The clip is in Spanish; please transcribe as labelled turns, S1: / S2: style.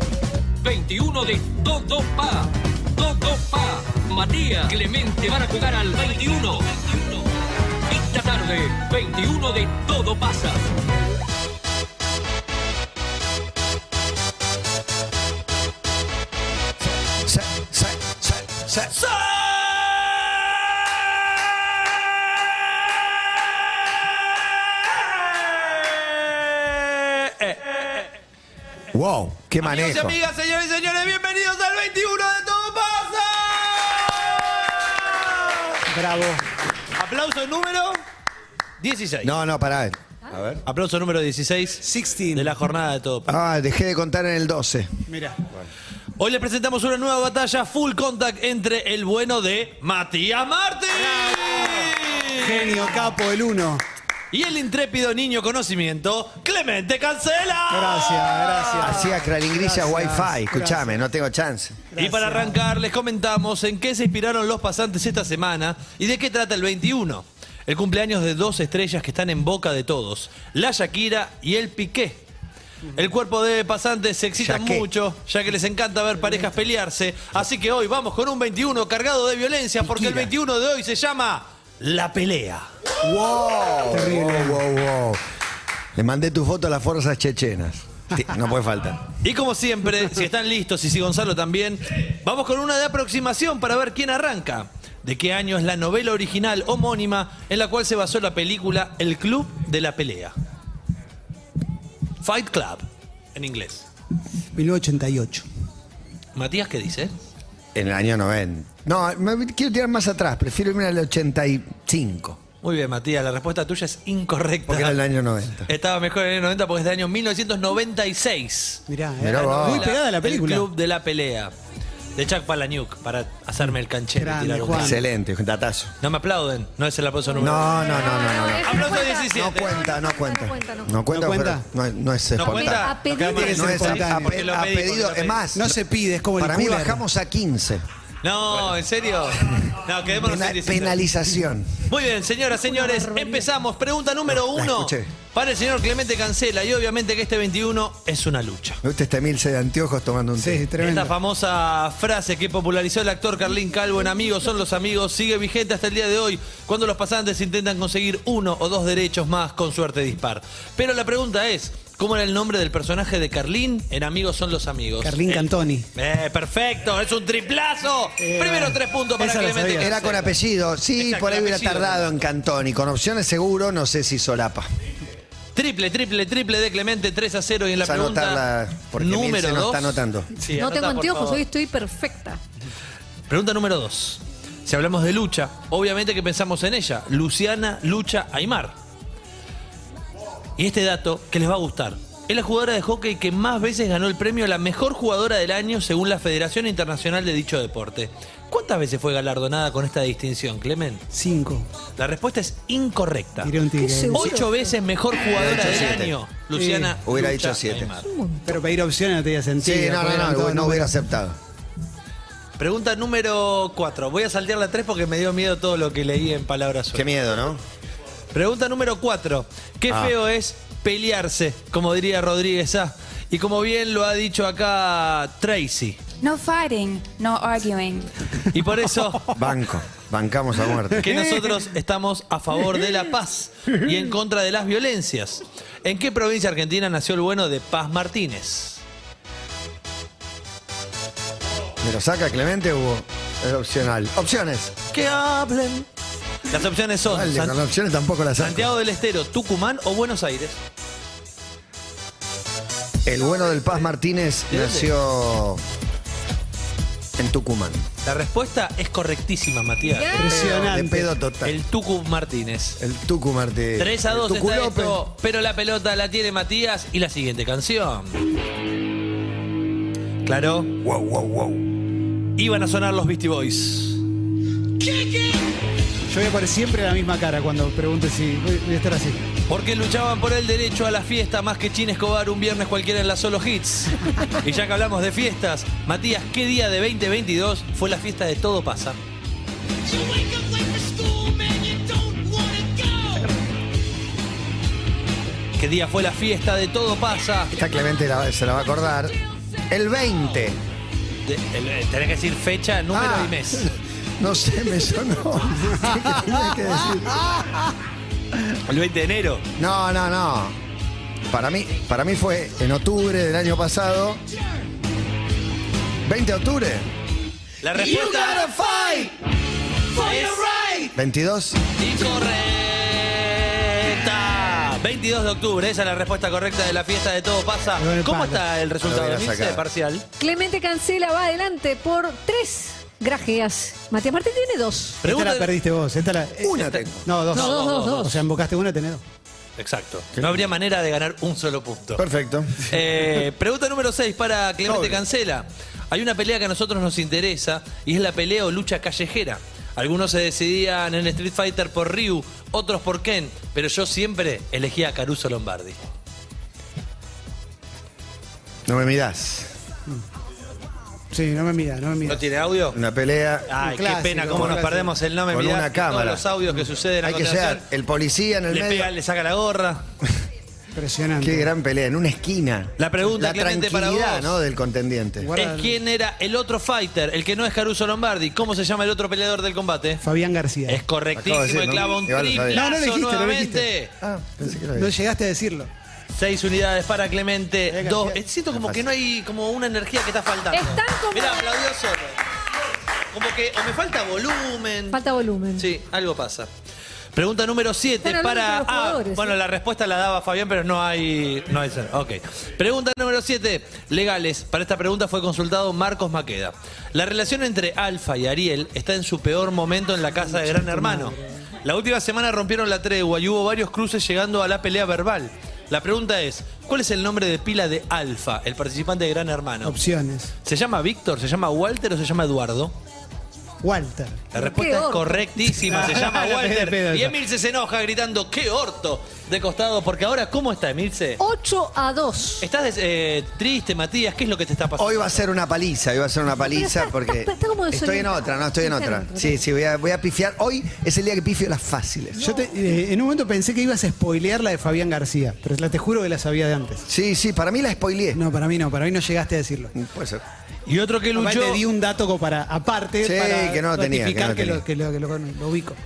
S1: 21 de Todo Pa. Todo Pa. Matías Clemente van a jugar al 21. Esta tarde, 21 de Todo pasa.
S2: Se- se- se- se- Wow, qué
S3: Eh, Amigos y
S2: manejo.
S3: amigas, señores y señores, bienvenidos al 21 de Todo Pasa.
S2: Bravo.
S3: Aplauso número 16.
S2: No, no, pará. A ver.
S3: Aplauso número 16 de
S2: 16.
S3: la jornada de Todo Pasa.
S2: Ah, dejé de contar en el 12.
S3: Hoy les presentamos una nueva batalla full contact entre el bueno de Matías Martín
S4: Genio, capo, el uno.
S3: y el intrépido niño conocimiento Clemente Cancela.
S4: Gracias, gracias.
S2: Hacía claringrisa
S4: Gracias,
S2: wifi. Escuchame, no tengo chance.
S3: Y para arrancar, les comentamos en qué se inspiraron los pasantes esta semana y de qué trata el 21. El cumpleaños de dos estrellas que están en boca de todos, la Shakira y el Piqué. El cuerpo de pasantes se excita
S2: Yaqué.
S3: mucho, ya que les encanta ver parejas pelearse. Así que hoy vamos con un 21 cargado de violencia, porque el 21 de hoy se llama La Pelea.
S2: Wow. Terrible. Wow, wow, wow. Le mandé tu foto a las fuerzas chechenas. Sí, No puede faltar.
S3: Y como siempre, si están listos y si Gonzalo también, vamos con una de aproximación para ver quién arranca. ¿De qué año es la novela original homónima en la cual se basó la película El Club de la Pelea? Fight Club, en inglés.
S4: 1988.
S3: Matías, ¿qué dice?
S2: En el año 90. No, me- quiero tirar más atrás. Prefiero irme al 85.
S3: Muy bien, Matías, la respuesta tuya es incorrecta.
S2: Porque era el año 90.
S3: Estaba mejor en el año 90 porque es del año 1996.
S4: Mirá,
S2: Mirá
S4: era
S2: vos.
S4: muy pegada a la película.
S3: El Club de la Pelea, de Chuck Palahniuk, para hacerme el canchero y
S4: Grande,
S3: tirar un
S4: Juan.
S3: grito.
S2: Excelente, un datazo.
S3: No me aplauden, no es el aplauso número uno.
S2: No, no, no, no, no. no.
S3: Aplauso
S5: cuenta.
S3: 17.
S2: No cuenta, no cuenta. No cuenta,
S4: cuenta.
S2: pero no, es- no es
S3: No
S2: espontáneo.
S3: cuenta.
S5: A pedido.
S3: Nos
S2: No
S3: quedamos en
S4: Tiene que
S2: es
S4: ser
S2: a,
S3: esa.
S2: a-
S4: espontáneo.
S3: Porque lo
S2: a
S3: pedí, porque
S2: pedido,
S3: lo
S2: es más.
S4: No se pide, es como el
S2: para mí
S4: cooler.
S2: bajamos a 15.
S3: No, ¿en serio? No, quedémonos
S2: Pena-
S3: en 17.
S2: penalización.
S3: Muy bien, señoras, señores, empezamos. Pregunta número
S2: La
S3: uno
S2: escuché.
S3: para el señor Clemente Cancela. Y obviamente que este 21 es una lucha.
S2: Me gusta este Emilce de anteojos tomando un
S4: Sí,
S2: té.
S4: tremendo.
S3: Esta famosa frase que popularizó el actor Carlín Calvo en Amigos son los amigos sigue vigente hasta el día de hoy, cuando los pasantes intentan conseguir uno o dos derechos más con suerte dispar. Pero la pregunta es, ¿cómo era el nombre del personaje de Carlín en Amigos son los amigos?
S4: Carlín
S3: Eh,
S4: Cantoni.
S3: Eh, perfecto, es un triplazo.
S4: Eh,
S3: Primero tres puntos para
S4: esa la
S3: Clemente.
S4: sabía.
S2: Era con apellido. Sí,
S3: Exacto,
S2: por ahí hubiera
S3: apellido.
S2: tardado en Cantoni. Con opciones seguro, no sé si solapa.
S3: Triple, triple, triple de Clemente, 3 a 0 y en la
S2: Vamos a
S3: pregunta
S2: anotarla, porque
S3: número
S2: Emilce no
S3: 2.
S2: está anotando.
S5: No tengo anteojos, hoy estoy perfecta.
S3: Pregunta número 2. Si hablamos de lucha, obviamente que pensamos en ella, Luciana Lucha Aymar. Y este dato que les va a gustar. Es la jugadora de hockey que más veces ganó el premio a la mejor jugadora del año según la Federación Internacional de dicho deporte. ¿Cuántas veces fue galardonada con esta distinción, Clemente?
S4: Cinco.
S3: La respuesta es incorrecta.
S4: Tiré un
S5: ¿Qué
S4: tigre.
S5: seguro?
S3: Ocho veces mejor
S2: Hubiera
S3: jugadora
S2: dicho
S3: del
S2: siete.
S3: año, Luciana.
S2: Sí. Hubiera
S3: Lucha
S2: dicho siete.
S3: Aymar.
S4: Pero pedir opciones no tenía sentido.
S2: Sí, no,
S4: porque
S2: no,
S4: eran
S2: no,
S4: todos
S2: no, hubiera
S4: números.
S2: aceptado.
S3: Pregunta número 4. Voy a saltear la 3 porque me dio miedo todo lo que leí en palabras
S2: Qué
S3: sueltas.
S2: miedo, ¿no?
S3: Pregunta número 4. Qué
S2: Ah.
S3: feo es pelearse, como diría Rodríguez A. Y como bien lo ha dicho acá Tracy.
S6: No fighting, no arguing.
S3: Y por eso
S2: Banco. Bancamos a muerte.
S3: que nosotros estamos a favor de la paz y en contra de las violencias. ¿En qué provincia argentina nació el bueno de Paz Martínez?
S2: ¿Me lo saca Clemente o es opcional? Opciones.
S3: Que hablen. Las opciones son
S2: Dale,
S3: San-
S2: con las opciones tampoco las saco.
S3: Santiago del Estero, Tucumán o Buenos Aires.
S2: El bueno del Paz Martínez
S3: ¿De dónde?
S2: nació en Tucumán.
S3: La respuesta es correctísima, Matías.
S2: De
S4: Impresionante.
S2: pedo total.
S3: El Tucu Martínez.
S2: El Tucu Martínez.
S3: 3 a 2
S2: El
S3: está
S2: Tuculope.
S3: esto, pero la pelota la tiene Matías y la siguiente canción. Claro,
S2: Wow, wow, wow.
S3: iban a sonar los Beastie Boys.
S4: Yo voy a poner siempre la misma cara cuando pregunte si voy voy a estar así.
S3: Porque luchaban por el derecho a la fiesta más que Chin Escobar un viernes cualquiera en la Solo Hits. Y ya que hablamos de fiestas, Matías, ¿qué día de 2022 fue la fiesta de Todo Pasa? ¿Qué día fue la fiesta de Todo Pasa?
S2: Esta Clemente la- se la va a acordar. El 20.
S3: De- el- eh, tenés que decir fecha, número
S2: Ah.
S3: y mes.
S2: No sé, me sonó. ¿Qué tenía que decir?
S3: El 20 de enero.
S2: No, no, no. Para mí, para mí fue en octubre del año pasado. 20 de octubre.
S3: La respuesta es
S2: 22.
S3: incorrecta. 22 de octubre, esa es la respuesta correcta de la fiesta de Todo Pasa.
S4: Lo del
S3: ¿Cómo
S4: palo.
S3: está el resultado?
S2: Lo hubiera
S3: Emilce,
S2: sacado.
S3: parcial.
S5: Clemente Cancela va adelante por tres grajeas. Matías Martín tiene dos.
S4: Esta
S3: Pregunta-
S4: la perdiste vos. Esta la, eh,
S2: Una tengo.
S4: no, dos.
S5: No, dos, dos, dos.
S4: O sea, invocaste una, tenés dos.
S3: Exacto. No habría manera de ganar un solo punto.
S2: Perfecto.
S3: Eh, pregunta número 6 para Clemente Cancela. Hay una pelea que a nosotros nos interesa y es la pelea o lucha callejera. Algunos se decidían en Street Fighter por Ryu, otros por Ken, pero yo siempre elegía a Caruso Lombardi.
S2: No me mirás.
S4: Sí, no me mira, no me mira.
S3: ¿No tiene audio?
S2: Una pelea.
S3: Ay,
S4: Un clásico,
S3: qué pena, cómo
S4: un
S3: nos
S4: clásico.
S3: perdemos el nombre.
S2: Con
S3: mirá,
S2: una
S3: y
S2: cámara.
S3: Todos los audios que suceden a
S2: Hay que ser
S3: continuación.
S2: el policía en el
S3: Le
S2: medio.
S3: pega, le saca la gorra.
S4: Impresionante.
S2: Qué gran pelea, en una esquina.
S3: La pregunta,
S2: la
S3: Clemente, para
S2: tranquilidad,
S3: vos.
S2: ¿no? Del contendiente.
S4: Guarda-
S3: Es quién era el otro fighter, el que no es Caruso Lombardi. ¿Cómo se llama el otro peleador del combate?
S4: Fabián García.
S3: Es correctísimo,
S2: Acabo de decir,
S3: y
S2: ¿no?
S3: clava un
S2: Igual lo sabía.
S3: triplazo
S4: No, no lo dijiste, no lo
S3: nuevamente.
S4: dijiste.
S2: Ah, pensé que lo
S4: No
S2: había.
S4: llegaste a decirlo.
S3: Seis unidades para Clemente.
S4: Venga,
S3: Dos.
S4: García.
S3: Eh, Siento como
S2: Fácil.
S3: que no hay como una energía que está faltando.
S5: Están como-
S3: Mirá, aplaudió solo. Como que o me falta volumen.
S5: Falta volumen.
S3: Sí, algo pasa. Pregunta número 7
S5: Están hablando
S3: para.
S5: entre los
S3: ah,
S5: jugadores,
S3: bueno,
S5: ¿eh?
S3: la respuesta la daba Fabián, pero no hay. No hay. Ok. Pregunta número 7. Legales. Para esta pregunta fue consultado Marcos Maqueda. La relación entre Alfa y Ariel está en su peor momento en la casa de Gran Hermano. La última semana rompieron la tregua y hubo varios cruces llegando a la pelea verbal. La pregunta es: ¿cuál es el nombre de pila de Alfa, el participante de Gran Hermano?
S4: Opciones.
S3: ¿Se llama Víctor? ¿Se llama Walter o se llama Eduardo?
S4: Walter.
S3: La respuesta es
S5: orto?
S3: correctísima, se llama
S4: La pedo, pedo
S3: Walter. Y
S4: esa.
S3: Emilce se enoja gritando, ¡qué orto! De costado, porque ahora, ¿cómo está Emilce?
S5: 8 a 2.
S3: ¿Estás eh, triste, Matías? ¿qué es lo que te está pasando?
S2: Hoy va a ser una paliza, hoy va a ser una paliza
S5: está-
S2: porque
S5: está- está
S2: estoy
S5: como
S2: en
S5: desorientado.
S2: otra, no, estoy en
S5: Está en
S2: otra.
S5: otra,
S2: Sí,
S5: está.
S2: sí, voy a, voy a pifiar. Hoy es el día que pifio las fáciles.
S4: Yo te- eh, en un momento pensé que ibas a spoilear la de Fabián García, pero la, te juro que la sabía de antes.
S2: Sí, sí, para mí la spoileé.
S4: No, para mí no, para mí no llegaste a decirlo.
S2: Puede ser.
S3: Y otro que
S4: Aparte
S3: luchó,
S4: te di un dato como para aparte
S2: Sí,
S4: para
S2: que no lo tenía, que no lo
S4: ratificar que,
S2: tenía.
S4: lo, que, lo, que lo- lo ubico.